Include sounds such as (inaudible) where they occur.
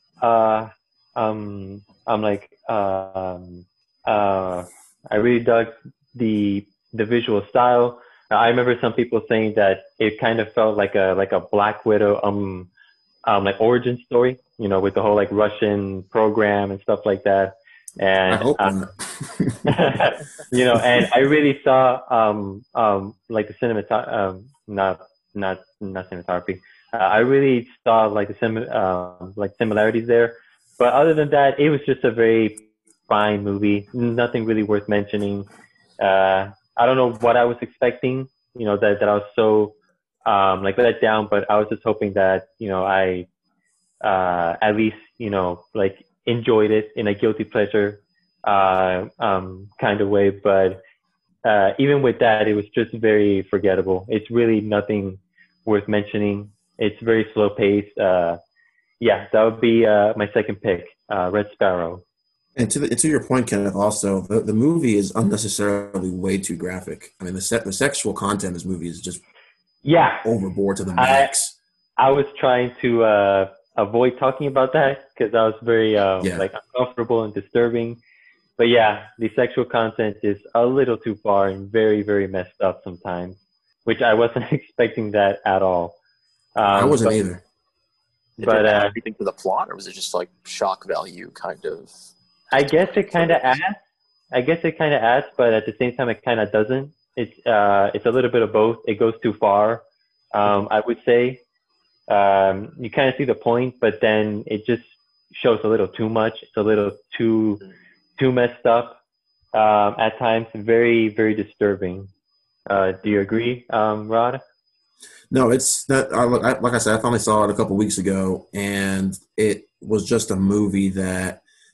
uh, um, I'm like, um, uh, I really dug the the visual style. I remember some people saying that it kind of felt like a like a Black Widow um um like origin story, you know, with the whole like Russian program and stuff like that. And I hope uh, (laughs) you know, and I really saw um um like the cinematography um not not not cinematography. Uh, I really saw like the sim um like similarities there. But other than that, it was just a very fine movie. Nothing really worth mentioning. Uh, I don't know what I was expecting. You know that that I was so um like let down, but I was just hoping that you know I uh at least you know like enjoyed it in a guilty pleasure uh, um, kind of way. But uh, even with that, it was just very forgettable. It's really nothing worth mentioning. It's very slow paced. Uh, yeah, that would be uh, my second pick, uh, Red Sparrow. And to the, to your point, Kenneth, also the, the movie is unnecessarily way too graphic. I mean, the se- the sexual content in this movie is just Yeah, overboard to the max. I was trying to uh, avoid talking about that because I was very um, Yeah. like uncomfortable and disturbing. But yeah, the sexual content is a little too far and very, very messed up sometimes, which I wasn't (laughs) expecting that at all. Um, I wasn't but- either. Did But, it add uh, anything to the plot, or was it just like shock value kind of? I guess it kind of adds. I guess it kind of adds, but at the same time, it kind of doesn't. It's uh, it's a little bit of both. It goes too far, um, I would say. Um, you kind of see the point, but then it just shows a little too much. It's a little too too messed up um, at times. Very very disturbing. Uh, do you agree, um, Rod? No, it's that. I, look, I, like I said, I finally saw it a couple weeks ago, and it was just a movie that.